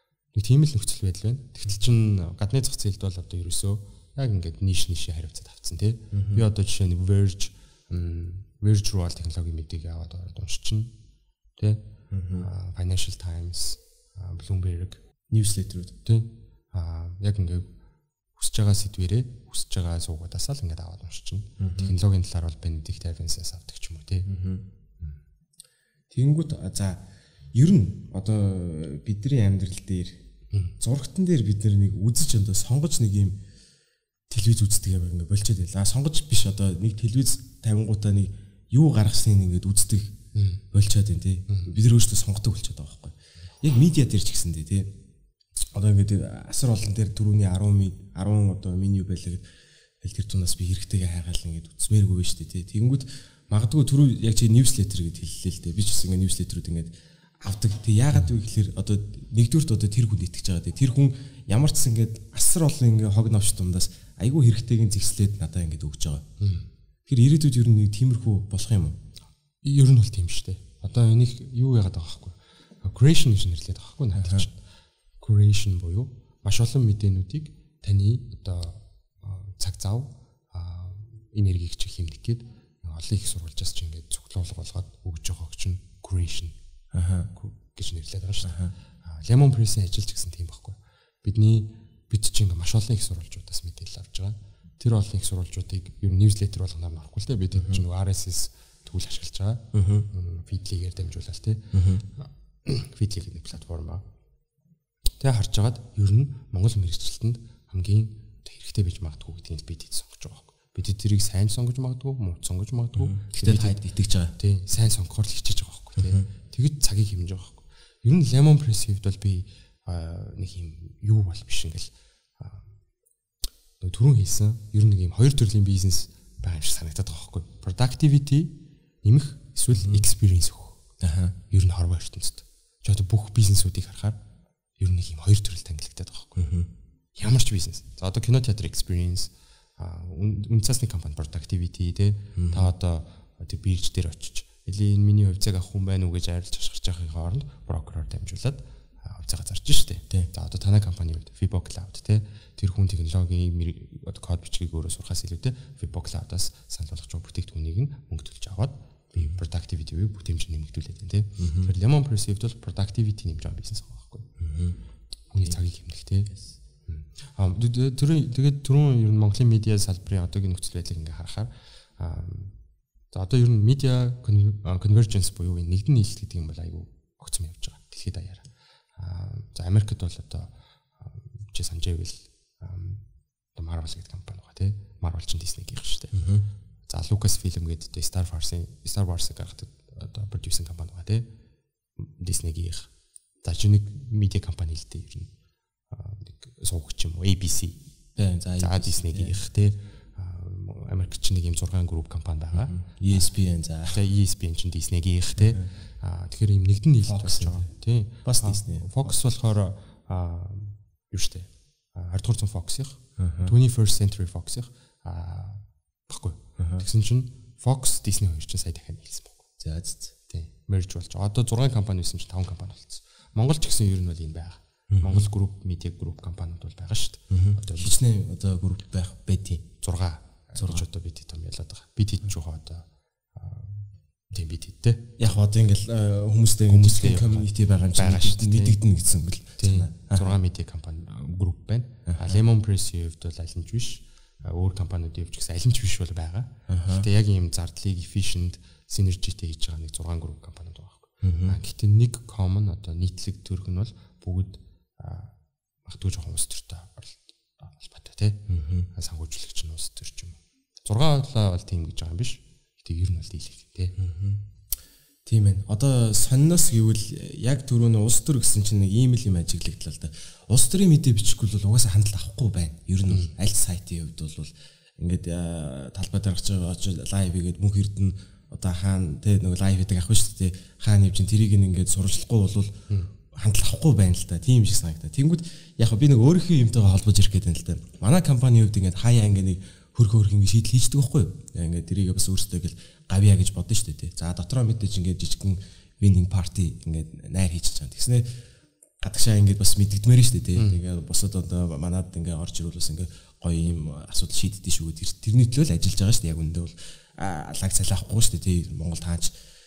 Нэг тийм л нөхцөл байдал байна. Тэгтэл чин гадны зах зээлд бол одоо ерөөсөө яг ингээд ниш нишээ хариуцаад авцсан тий. Би одоо жишээ нь Verge Verge руу ал технологийн мэдгийг аваад ороод уншчихна. Тий. Financial Times, Bloomberg newsletter-үүд тий аа яг ингээд хүсэж байгаа сэдвэрээ хүсэж байгаа суугаадасаа л ингээд аваад уншчихна. Технологийн талаар бол Benedict Evans-аас авдаг ч юм уу тий. Тэгэнгүүт за ер нь одоо бидний амьдрал дээр зургатан дээр бид нэг үзэж одоо сонгож нэг юм телевиз үздэг юм ингээд болчиход байла. Сонгож биш одоо нэг телевиз тавингуудаа нэг юу гаргасныг ингээд үздэг болчиход байна тий. Бид нар өөрсдөө сонгодог болчиход байгаа байхгүй. Яг медиа дээр ч гэсэн тий одоо ингээд асар олон дээр түрүүний 10 ми 10 одоо меню байлаа гэд хэл тэр зунаас би хэрэгтэйгээ хайгаал ингээд үцмээргүй байж тээ тий. Тэгэнгүүт магадгүй түрүү яг чи ньюслетер гэд хэллээ л дээ. Би ч бас ингээд ньюслетерүүд ингээд авдаг. Тэг яагаад вэ гэхээр одоо нэгдүгürt одоо тэр хүн итгэж байгаа. Тэр хүн ямар ч ингээд асар олон ингээд хог навч дундаас айгүй хэрэгтэйг зэгслээд надаа ингээд өгч байгаа. Тэр ирээдүйд ер нь нэг тиймэрхүү болох юм уу? Ер нь бол тийм шүү дээ. Одоо энийг юу яагаад байгаа байхгүй. Creation гэж нэрлэдэг байхгүй надад чинь curation буюу маш олон мэдээнүүдийг таны одоо цаг зав энергиг чи хэмнэх гээд олон их сурвалжаас чи ингээд цуглуулга болгоод өгж байгаа чинь curation аха гэж нэрлэдэг байгаа шүү дээ. Lemon Press-ийн ажил ч гэсэн тийм байхгүй. Бидний бид чинь маш олон их сурвалжуудаас мэдээлэл авч байгаа. Тэр олон их сурвалжуудыг ер нь newsletter болгоноор авахгүй л дээ. Бид чинь RSS төгөл ашиглаж байгаа. Feedly-гээр дамжуулаад тий. Feedly гэдэг платформ аа Тэгээ харж агаад ер нь Монгол мэрэгчлэлтэнд хамгийн хэрэгтэй байж магадгүй гэдгийг бид хэд сонгож байгаа байхгүй. Бид тэрийг сайн сонгож магадгүй, муу сонгож магадгүй. Тэгтээ таад итгэж байгаа. Тий, сайн сонгохоор л хичээж байхгүй тий. Тэгэд цагийг хэмжиж байгаа байхгүй. Ер нь Lemon Press хэвд бол би нэг юм юу бол биш ингээл түрүүн хэлсэн ер нь нэг юм хоёр төрлийн бизнес байгаа юм шиг санагдаад байгаа байхгүй. Productivity нэмэх эсвэл experience өгөх. Аа. Ер нь хорвоо ертөнцид. Чи одоо бүх бизнесүүдийг харахаар ер нь нэг юм хоёр төрөл тангилагдаад байгаа байхгүй. Ямар ч бизнес. За одоо кино театр experience үнцасны компани productivity те та одоо тэг бирж дээр очиж эли энэ миний хувьцааг авах хүн байна уу гэж арилж хашгирч байхын хооронд брокероор дамжуулаад хувьцаагаа зарж штэ. За одоо танай компани үед Fibo Cloud те тэр хүн технологийн код бичгийг өөрөө сурахаас илүү те Fibo Cloud-аас санал болгож байгаа бүтээгдэхүүнийг нь мөнгө төлж аваад би productivity буюу бүтээмж нэмэгдүүлээд байна те. Тэгэхээр Lemon Perceived бол productivity нэмж байгаа бизнес байгаа байхгүй. Хүний цагийг хэмнэх те. Аа түрүүн тэгээд түрүүн ер нь Монголын медиа салбарын одоогийн нөхцөл байдлыг ингээ харахаар за одоо ер нь медиа convergence буюу нэгдэн нийлэлт гэдэг юм бол айгүй огцом явж байгаа. Дэлхийд даяар. Аа за Америкт бол одоо чи санаж байвал одоо Marvel гэдэг компани байгаа тий. Marvel ч Disney-ийн шүү дээ. За Lucas Film гэдэг одоо Star Wars-ын Star Wars-ыг гаргадаг одоо продюсинг компани байгаа тий. Disney-ийн. За чи нэг медиа компани л дээ ер нь нэг суугч юм уу ABC. За Disney-ийн тий Америк ч нэг юм 6 групп компани байгаа. ESPN за. Тэгээ ESPN чинь Disney-ийн их те. Аа тэгэхээр юм нэгдэн нийлж болж байгаа. Тий. Бас Disney. Fox болохоор аа юу штэ. 20 дугаар зуун Fox-их 21st Century Fox-их аа баггүй. Тэгсэн чинь Fox Disney хоёр чинь сая дахиад нийлсэн баг. За зү. Тий. Merge болж. Одоо 6 компани байсан чинь 5 компани болцсон. Монгол ч гэсэн ер нь бол юм байгаа. Монгол групп, медиа групп компаниуд бол байгаа шүү дээ. Одоо хичнээн одоо групп байх байдیں۔ 6 6 одоо бид том ялаад байгаа. Бид хэд жоохон одоо тийм бид хэд те. Яг одоо ингээл хүмүүстэй хүмүүстэй community байгаа юм чинь мэдэгдэн гэсэн бэл. 6 медиа компани групп байна. Lemon Press-ийн хувьд бол аль нь ч биш. Өөр компаниудын хувьд ч гэсэн аль нь ч биш бол байгаа. Гэтэ яг ийм зардлыг efficient synergyтэй хийж байгаа нэг 6 групп компаниуд байгаа байхгүй. Гэхдээ нэг common одоо нийтлэг төрх нь бол бүгд магадгүй жоохон ус төртэй холбоотой тий. Санхүүжүүлэгч нь ус төр ч юм. 6 болоо бол тийм гэж байгаа юм биш. Гэтэ ер нь бол дийлэх тий. Тийм ээ. Одоо сонноос гэвэл яг түрүүн улс төр гэсэн чинь нэг ийм л юм ажиглагдлаа л да. Улс төрийн мэдээ бичихгүй бол угаасаа хандлт авахгүй байна. Ер нь бол аль сайтын хувьд бол ингээд талбай дарагч лайв хийгээд мөнх эрдэнэ одоо хаана тэ нэг лайв хийдэг ах шүү дээ. Хаана нэвчин тэрийг ингээд сурчлахгүй бол хандлах авахгүй байна л да. Тийм шиг санагдаа. Тэнгүүд яг би нэг өөрийнхөө юмтайгаа холбож ирэх гэдэг юм л да. Манай компанийн хувьд ингээд хаяа ингээд нэг хөрх хөрх ингээд шийдэл хийждэг байхгүй юу? Ингээд тэрийг бас өөртөө гэл гавья гэж бодно шүү дээ. За дотроо мэдээж ингээд жижигхэн winning party ингээд найр хийж чаана. Тэгснэ гадагшаа ингээд бас мэддэгдмээр шүү дээ. Тэгээд босод одоо манад ингээд орж ирвэл бас ингээд гоё юм асуудал шийддэг шүү. Тэрний төлөө л ажиллаж байгаа шүү дээ. Яг үндэ бол лаг цалаахгүй шүү дээ. Монгол таач